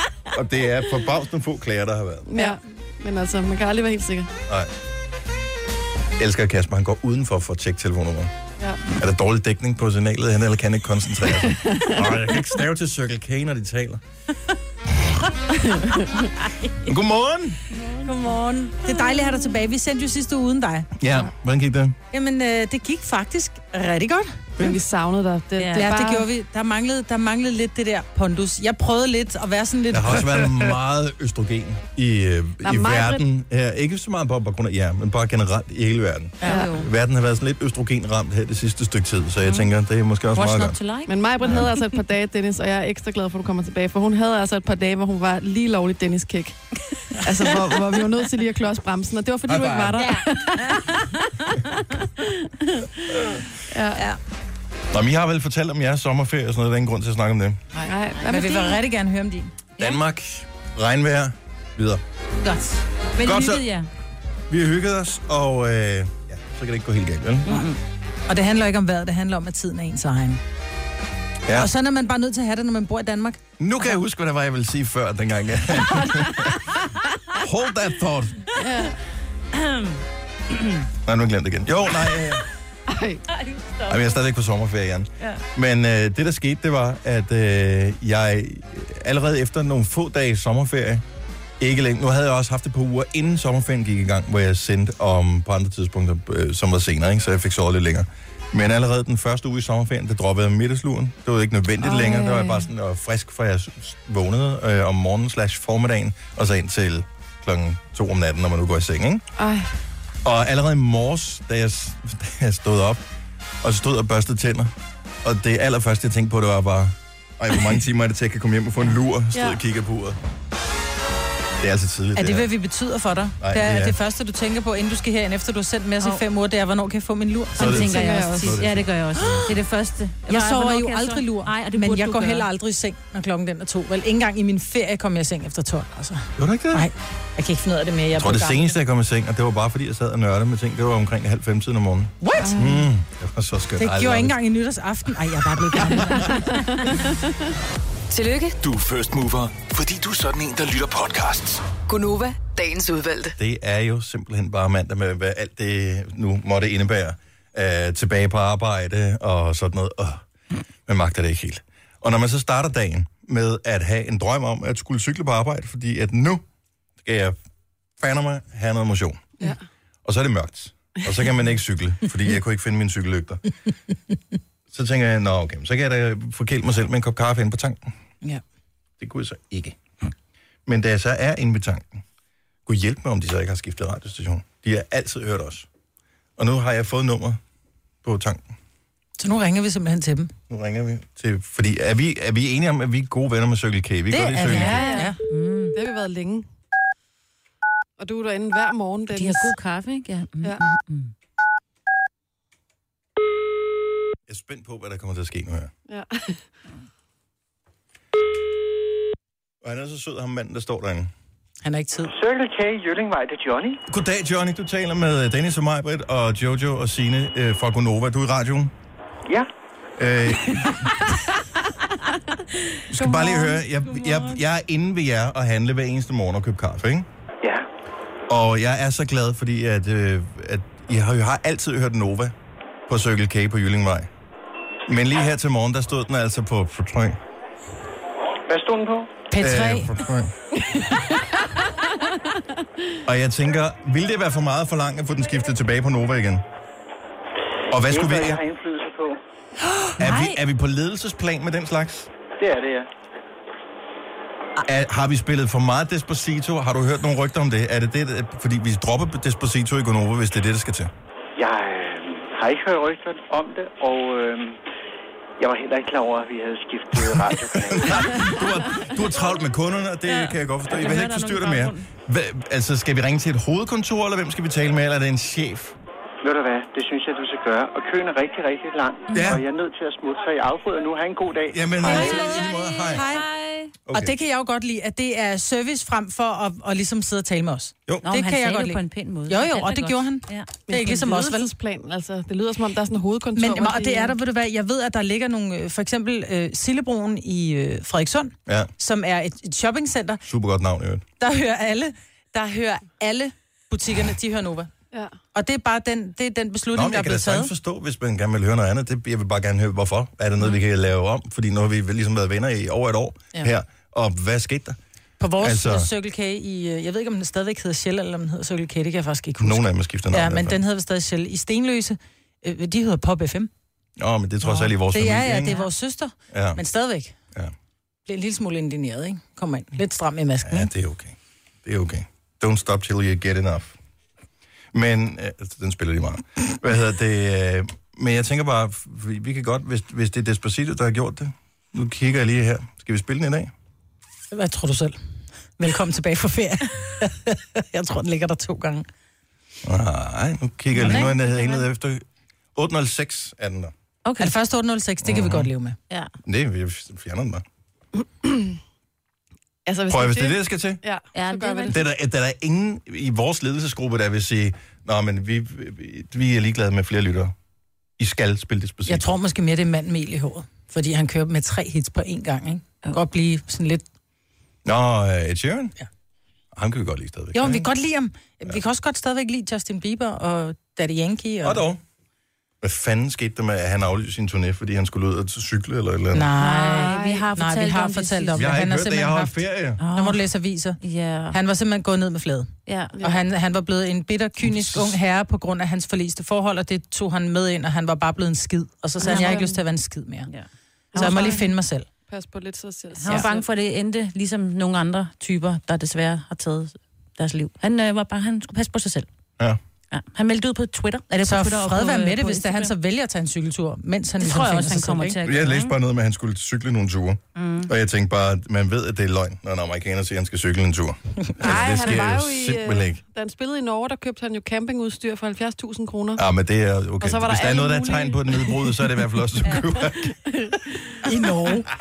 og det er forbavsende få klager, der har været. ja. Men altså, man kan aldrig være helt sikker. Nej. Jeg elsker at Kasper, han går udenfor for at tjekke telefonnummer. Ja. Er der dårlig dækning på signalet, han eller kan han ikke koncentrere sig? Nej, jeg kan ikke stave til Circle K, når de taler. Men Godmorgen! Godmorgen. Det er dejligt at have dig tilbage. Vi sendte jo sidste uge uden dig. Ja, hvordan gik det? Jamen, øh, det gik faktisk rigtig godt. Men vi savnede dig. Det, Ja. det, Ja, er bare... det gjorde vi. Der manglede, der manglede lidt det der pondus. Jeg prøvede lidt at være sådan lidt... Der har også været meget østrogen i, øh, Der er i meget- verden. Ja, ikke så meget på på grund af jer, men bare generelt i hele verden. Ja. Jo. Verden har været sådan lidt østrogenramt her det sidste stykke tid, så jeg tænker, det er måske også Mm. What's meget not godt. to like? Men Majbrit havde altså et par dage, Dennis, og jeg er ekstra glad for, at du kommer tilbage, for hun havde altså et par dage, hvor hun var lige lovlig Dennis Kæk. altså, hvor, hvor, vi var nødt til lige at klodse bremsen, og det var, fordi High du ikke var der. Ja. Ja. Nå, men I har vel fortalt om jeres sommerferie og sådan noget, der er ingen grund til at snakke om det. Nej, hvad med Men vi vil din? rigtig gerne høre om din. Danmark, regnvejr, videre. Godt. Men Godt så. hyggede jeg. Vi har hygget os, og øh, ja, så kan det ikke gå helt galt, vel? Og det handler ikke om vejret, det handler om, at tiden er ens egen. Ja. Og sådan er man bare nødt til at have det, når man bor i Danmark. Nu kan jeg huske, hvad der var, jeg ville sige før dengang. Hold that thought. nej, nu har jeg glemt det igen. Jo, nej, øh, Ej, Ej, men jeg er stadigvæk på sommerferie, Jan. Ja. Men øh, det, der skete, det var, at øh, jeg allerede efter nogle få dage sommerferie, ikke længe, nu havde jeg også haft et par uger, inden sommerferien gik i gang, hvor jeg sendte om på andre tidspunkter, øh, som var senere, ikke? så jeg fik sovet lidt længere. Men allerede den første uge i sommerferien, der droppede jeg middagsluren. Det var ikke nødvendigt Ej. Ej. længere. Der var jeg bare sådan jeg var frisk, for jeg s- s- vågnede øh, om morgenen slash formiddagen, og så ind til klokken to om natten, når man nu går i seng, ikke? ej. Og allerede i morges, da jeg, s- da jeg stod op, og stod og børstede tænder, og det allerførste, jeg tænkte på, det var bare, ej, hvor mange timer er det til, at jeg kan komme hjem og få en lur, stod Ja. og kigge på uret. Det er altså tidligt, Er det, her. hvad vi betyder for dig? Nej, det, er, det er- det første, du tænker på, inden du skal herind, efter du har sendt med os i Åh. fem uger, det er, hvornår kan jeg få min lur? er Sådan det. tænker Tænker jeg jeg også Så er tit. det. Ja, det gør jeg også. Det er det første. Jeg Bare, sover hvornår jo kan jeg aldrig så- lur, Nej, og det men burde jeg du går gøre. heller aldrig i seng, når klokken den er to. Vel, ikke engang i min ferie kom jeg i seng efter 12. Altså. Ved du ikke det? Nej, Jeg kan ikke finde ud af det mere. Jeg Jeg tror, det gammel. seneste, jeg kom i seng, og det var bare, fordi jeg sad og nørdede med ting, det var omkring halv femtiden om morgenen. What? Mm, det var så skønt. Det Ej, gjorde jeg var ikke engang i nytårsaften. Ej, jeg er bare blevet gammel. Tillykke, Du er first mover, fordi du er sådan en, der lytter podcasts. Gunova, dagens udvalgte. Det er jo simpelthen bare mandag med, hvad alt det nu måtte indebære. Øh, tilbage på arbejde og sådan noget. Åh, man magter det ikke helt. Og når man så starter dagen med at have en drøm om at skulle cykle på arbejde, fordi at nu skal jeg fandme mig have noget motion. Ja. Og så er det mørkt. Og så kan man ikke cykle, fordi jeg kunne ikke finde mine cykellygter. Så tænker jeg, nå okay, men så kan jeg da forkæle mig selv med en kop kaffe ind på tanken. Ja. Det kunne jeg så ikke. Men da jeg så er inde ved tanken, kunne hjælpe mig, om de så ikke har skiftet radiostation. De har altid hørt os. Og nu har jeg fået nummer på tanken. Så nu ringer vi simpelthen til dem. Nu ringer vi til... Fordi er vi, er vi enige om, at vi er gode venner med Circle K? Vi det er vi. Circle K. Ja, ja. Det har vi været længe. Og du er derinde hver morgen, Dennis. De har god kaffe, ikke? Ja. Mm. Ja. Jeg er spændt på, hvad der kommer til at ske nu her. Ja. Og han er så sød, ham manden, der står derinde. Han har ikke tid. Circle K Jøllingvej, det er Johnny. Goddag, Johnny. Du taler med øh, Dennis og mig, Britt, og Jojo og Sine øh, fra Gonova. Du er i radioen. Ja, Øh, du skal bare lige høre, jeg, jeg, jeg er inde ved jer og handle hver eneste morgen og købe kaffe, ikke? ja, Og jeg er så glad, fordi at, øh, at I har, jeg har altid hørt Nova på Circle K på Jyllingvej. Men lige her til morgen, der stod den altså på på tre. hvad stod den på? P3. Øh, på tre. og jeg tænker, ville det være for meget for langt at få den skiftet tilbage på Nova igen? Og hvad Det skulle vi... er, jeg har indflydelse på. Er vi, er vi på ledelsesplan med den slags? Det er det, ja. Er, har vi spillet for meget Despacito? Har du hørt nogle rygter om det? Er det det, der- fordi vi dropper Despacito i Gonova, hvis det er det, der skal til? Jeg øh, har ikke hørt rygter om det, og øh, jeg var heller ikke klar over, at vi havde skiftet radiokanal. Du har, du har travlt med kunderne, og det ja. kan jeg godt forstå. Jeg vil heller ikke forstyrre dig mere. Hva, altså, skal vi ringe til et hovedkontor, eller hvem skal vi tale med, eller er det en chef? Ved du hvad, det synes jeg, du skal gøre. Og køen er rigtig, rigtig lang, Ja. og jeg er nødt til at smutte, så jeg afbryder nu. Ha' en god dag. Jamen, øh, hej. hej. hej. Okay. Og det kan jeg jo godt lide, at det er service frem for at, at ligesom sidde og tale med os. Jo. Nå, Det det kan kan jeg sagde godt godt det lide. på en pæn måde. Jo, jo, Han og da det godt. gjorde han. Ja. Det er ikke ligesom os, vel? Ledelsesplan, altså, det lyder som om, der er sådan en hovedkontor. Men, og det er der, ved du hvad, jeg ved, at der ligger nogle, øh, for eksempel øh, Sillebroen i øh, Frederikssund, Ja, som er et, et shoppingcenter, super godt navn, i øvrigt. der hører alle, der hører alle butikkerne, de hører Nova. Ja. Og det er bare den, det er den Nå, beslutning, men der jeg er kan da blevet sagtens taget. forstå, hvis man gerne vil høre noget andet. Det, jeg vil bare gerne høre, hvorfor. Er det noget, vi kan lave om? Fordi nu har vi ligesom været venner i over et år ja. Ja. her. Og hvad skete der? På vores Altså- altså... Circle K i, øh, jeg ved ikke, om den stadigvæk hedder Shell, eller om den hedder Circle K, det kan jeg faktisk ikke huske. Nogle af dem har skiftet navn. i ja, hvert men fald. den hedder stadig Shell. I Stenløse, øh, de hedder Pop FM. Nå, men det er trods alt i vores det er, familie, ja, ikke? det er vores søster. Ja. Men stadigvæk. Ja. Bliver en lille smule indigneret, ikke? Kom ind. Lidt stram i masken, Ja, ikke? det er okay. Det er okay. Don't stop till you get enough. Men, øh, altså, den spiller de meget. Hvad hedder det? Øh, men jeg tænker bare, vi, vi kan godt, hvis, hvis det er Despacito, der har gjort det. Nu kigger jeg lige her. Skal vi spille den i dag? Hvad tror du selv? Velkommen tilbage fra ferie. jeg tror, den ligger der to gange. Nej, nu kigger jeg lige. Nu er den hænget efter. 806 er den der. Okay. Er Altså, det først 806? Det kan Mhm. vi godt leve med. Ja. Nej, vi fjerner den bare. Altså, hvis Prøv at hvis det er det, der skal til. Ja, Ja, ja så det gør er vi det. vel- Det er der, der er ingen i vores ledelsesgruppe, der vil sige, Nå, men vi, vi- vi er ligeglade med flere lyttere. I skal spille Despacito. Jeg tror måske mere, det er mand med el i håret. Fordi han kører med tre hits på én gang, ikke? Kan godt blive sådan lidt... Nå, øh, Ed Sheeran? Ja. Ham kan vi godt lide stadigvæk. Jo, ikke? men vi kan godt lide ham. Vi kan også godt stadigvæk lide Justin Bieber og Daddy Yankee. Og... Og dog. Hvad fanden skete der med, at han aflyste sin turné, fordi han skulle ud og cykle eller et eller andet? Nej, vi har nej, vi fortalt har om det fortalt sidste. om det. jeg har Han ikke har hørt det, jeg simpelthen har haft... haft ferie. Nu må du læse aviser. Ja. Han var simpelthen gået ned med flade. ja. Og han, han var blevet en bitter, kynisk ung herre på grund af hans forliste forhold, og det tog han med ind, og han var bare blevet en skid. Og så sagde han, jeg har ikke lyst til at være en skid mere. Ja. Så jeg må lige finde mig selv. Pas på lidt så selv. Han var bange for, at det endte ligesom nogle andre typer, der desværre har taget deres liv. Han øh, var bare, han skulle passe på sig selv. Ja. Ja. Han meldte ud på Twitter. Er det Så på Twitter og fred på, være øh, med det, på hvis det, er, han så Instagram? vælger at tage en cykeltur, mens han Det ligesom tror jeg finder også, sig han selv, kommer ikke? til at Jeg gøre, læste ikke? bare noget med, at han skulle cykle nogle ture. Mm. Og jeg tænkte bare, at man ved, at det er løgn, når en amerikaner siger, at han skal cykle en tur. Altså, det Nej, han sker var jo jo i... simpelthen øh, ikke. Da han spillede i Norge, der købte han jo campingudstyr for 70.000 kroner. Ja, men det er okay. Og så var der Hvis der er alle noget, der er mulige- tegn på et nedbrud, så er det i hvert fald også Cuba. I Norge.